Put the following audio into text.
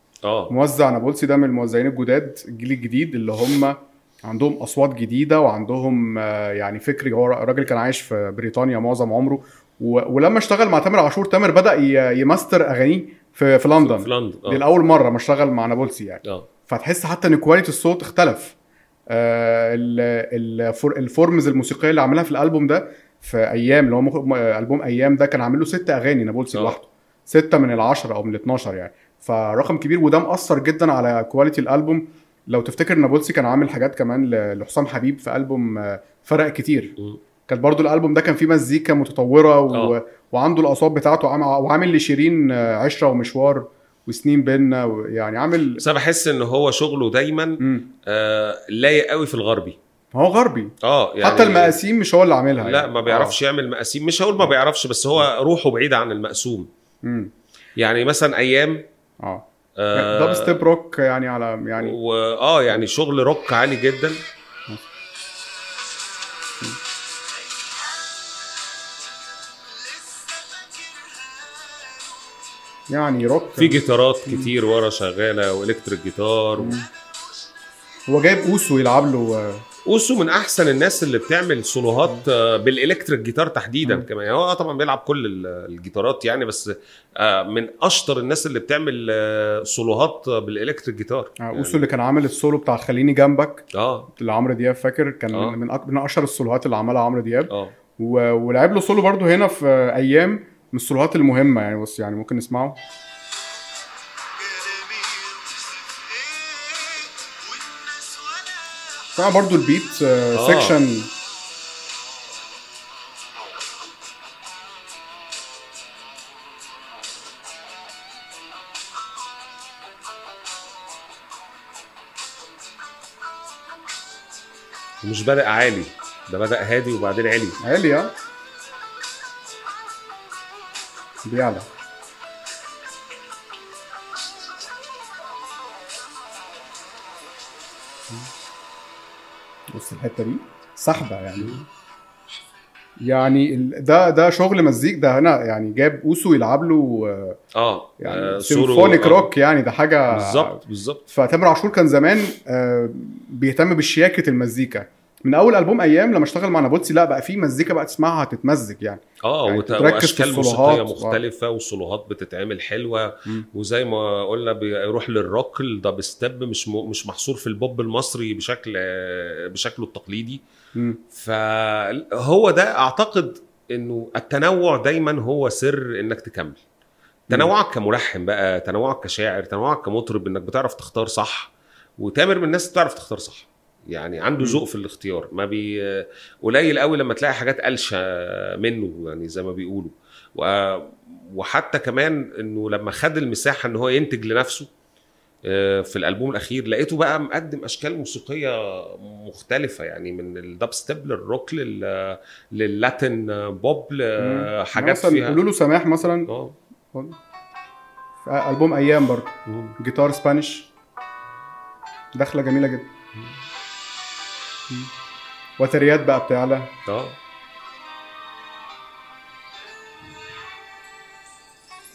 اه موزع نابلسي ده من الموزعين الجداد الجيل الجديد اللي هم عندهم اصوات جديده وعندهم آه، يعني فكر هو راجل كان عايش في بريطانيا معظم عمره و- ولما اشتغل مع تامر عاشور تامر بدا ي- يماستر اغانيه في في في لندن لندن دي اه لاول مره ما اشتغل مع نابلسي يعني اه فتحس حتى ان كواليتي الصوت اختلف آه، ال- الفور- الفورمز الموسيقيه اللي عاملها في الالبوم ده في ايام اللي هو مخ- م- البوم ايام ده كان عامل له ست اغاني نابلسي آه. لوحده سته من العشره او من ال 12 يعني فرقم كبير وده مأثر جدا على كواليتي الالبوم لو تفتكر نابلسي كان عامل حاجات كمان ل- لحسام حبيب في البوم آه، فرق كتير مم. كان برضو الالبوم ده كان فيه مزيكا متطوره و... آه. وعنده الاصوات بتاعته عام- وعامل لشيرين آه، عشره ومشوار وسنين بينا و... يعني عامل بس انا بحس ان هو شغله دايما مم. آه لايق قوي في الغربي هو غربي اه يعني يعني حتى المقاسيم مش هو اللي عاملها لا يعني. ما بيعرفش يعمل مقاسيم مش هقول ما بيعرفش بس هو روحه بعيده عن المقسوم اه مم. يعني مثلا ايام اه آه دب ستيب روك يعني على يعني و... اه يعني شغل روك عالي جدا يعني روك في جيتارات كتير ورا شغاله والكتريك جيتار و... هو جايب اوسو يلعب له آه، اوسو من احسن الناس اللي بتعمل سولوهات آه، بالالكتريك جيتار تحديدا مم. كمان يعني هو طبعا بيلعب كل ال- الجيتارات يعني بس آه، من اشطر الناس اللي بتعمل آه، سولوهات آه، بالالكتريك جيتار يعني آه، اوسو اللي كان عامل السولو بتاع خليني جنبك اه اللي عمرو دياب فاكر كان آه. من أك- من اشهر السولوهات اللي عملها عمرو دياب اه و- ولعب له سولو برضه هنا في آه، ايام من السولوهات المهمه يعني بس يعني ممكن نسمعه سمع برضه البيت آه. سيكشن مش بادئ عالي ده بدأ هادي وبعدين عالي عالي آه. بيعلى بص الحته دي سحبه يعني يعني ال- ده ده شغل مزيك ده هنا يعني جاب اوسو يلعب له آه، اه يعني آه، سولو- سيمفونيك آه. روك يعني ده حاجه بالظبط بالظبط فتامر عاشور كان زمان آه، بيهتم بشياكه المزيكا من اول البوم ايام لما اشتغل مع نابلسي لا بقى في مزيكا بقى تسمعها تتمزج يعني اه يعني وت... تركز في واشكال موسيقيه الصولوهات. مختلفه وصولوهات بتتعمل حلوه مم. وزي ما قلنا بيروح للروك الدب ستيب مش م... مش محصور في البوب المصري بشكل آه، بشكله التقليدي مم. يعني فهو ده اعتقد انه التنوع دايما هو سر انك تكمل تنوعك كملحن بقى تنوعك كشاعر تنوعك كمطرب انك بتعرف تختار صح وتامر من الناس اللي بتعرف تختار صح يعني عنده مم. ذوق في الاختيار ما بي قليل قوي لما تلاقي حاجات قلشه منه يعني زي ما بيقولوا و... وحتى كمان انه لما خد المساحه ان هو ينتج لنفسه آه، في الالبوم الاخير لقيته بقى مقدم اشكال موسيقيه مختلفه يعني من الدب ستيب للروك لل... لللاتين بوب مم. لحاجات مثلا فيها قولوا له سماح مثلا اه في البوم ايام برضه مم. جيتار سبانيش دخله جميله جدا مم. وتريات بقى بتعلى اه